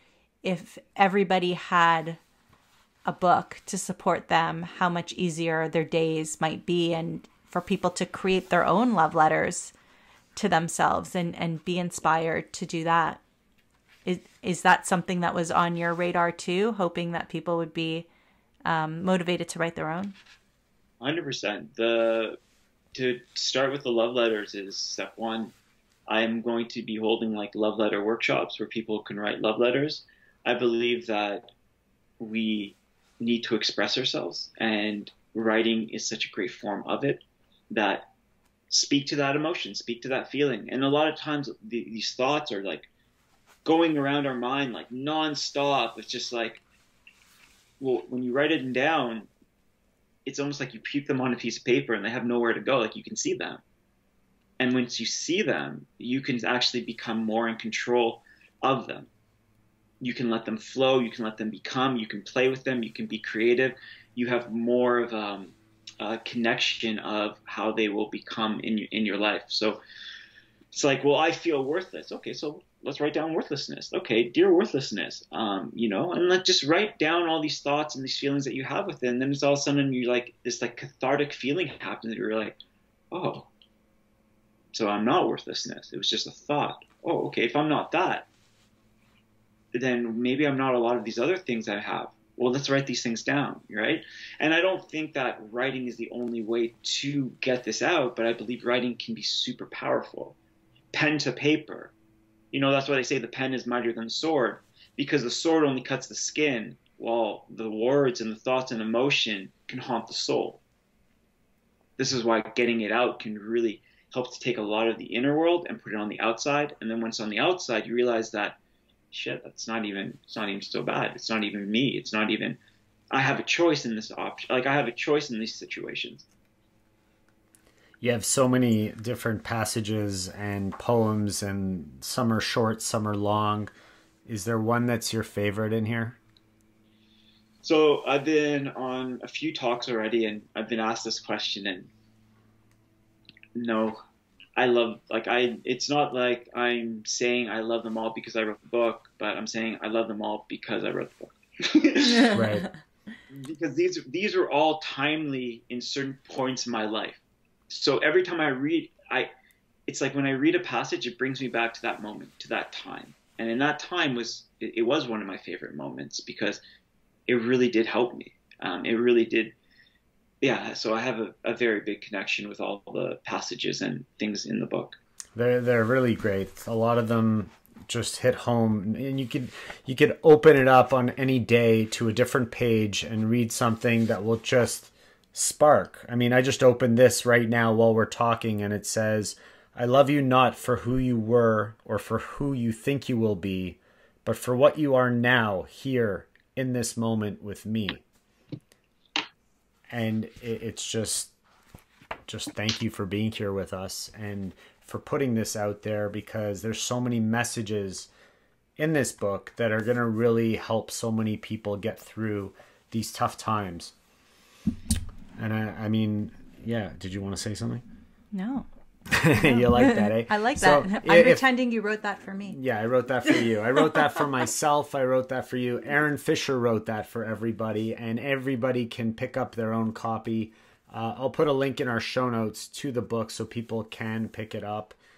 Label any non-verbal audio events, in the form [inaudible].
if everybody had a book to support them, how much easier their days might be, and for people to create their own love letters to themselves and, and be inspired to do that. Is, is that something that was on your radar too, hoping that people would be um, motivated to write their own? 100%. The, to start with the love letters is step one. I'm going to be holding like love letter workshops where people can write love letters. I believe that we need to express ourselves, and writing is such a great form of it that speak to that emotion, speak to that feeling. And a lot of times the, these thoughts are like going around our mind like nonstop. It's just like, well, when you write it down, it's almost like you puke them on a piece of paper and they have nowhere to go. Like you can see them. And once you see them, you can actually become more in control of them you can let them flow, you can let them become, you can play with them, you can be creative. You have more of um, a connection of how they will become in in your life. So it's like, well, I feel worthless. Okay, so let's write down worthlessness. Okay, dear worthlessness, um, you know, and let's just write down all these thoughts and these feelings that you have within. Then it's all of a sudden you like this like cathartic feeling happens. You're like, oh, so I'm not worthlessness. It was just a thought. Oh, okay. If I'm not that, then maybe I'm not a lot of these other things I have. Well, let's write these things down, right? And I don't think that writing is the only way to get this out, but I believe writing can be super powerful. Pen to paper. You know, that's why they say the pen is mightier than the sword, because the sword only cuts the skin, while the words and the thoughts and emotion can haunt the soul. This is why getting it out can really help to take a lot of the inner world and put it on the outside. And then once on the outside, you realize that shit, that's not even it's not even so bad. It's not even me. It's not even I have a choice in this option. Like I have a choice in these situations. You have so many different passages and poems, and some are short, some are long. Is there one that's your favorite in here? So I've been on a few talks already, and I've been asked this question, and no, I love like I it's not like I'm saying I love them all because I wrote the book, but I'm saying I love them all because I wrote the book. [laughs] right. [laughs] Because these these are all timely in certain points in my life. So every time I read I it's like when I read a passage it brings me back to that moment, to that time. And in that time was it, it was one of my favorite moments because it really did help me. Um, it really did yeah, so I have a, a very big connection with all the passages and things in the book. They're they're really great. A lot of them just hit home and you could you could open it up on any day to a different page and read something that will just spark. I mean, I just opened this right now while we're talking and it says, "I love you not for who you were or for who you think you will be, but for what you are now, here in this moment with me. And it's just just thank you for being here with us and for putting this out there because there's so many messages in this book that are going to really help so many people get through these tough times. And I, I mean, yeah, did you want to say something? [laughs] No. you like that, eh? [laughs] I like so that. I'm if, pretending you wrote that for me. Yeah, I wrote that for you. I wrote that for myself. I wrote that for you. Aaron Fisher wrote that for everybody, and everybody can pick up their own copy. Uh, I'll put a link in our show notes to the book so people can pick it up.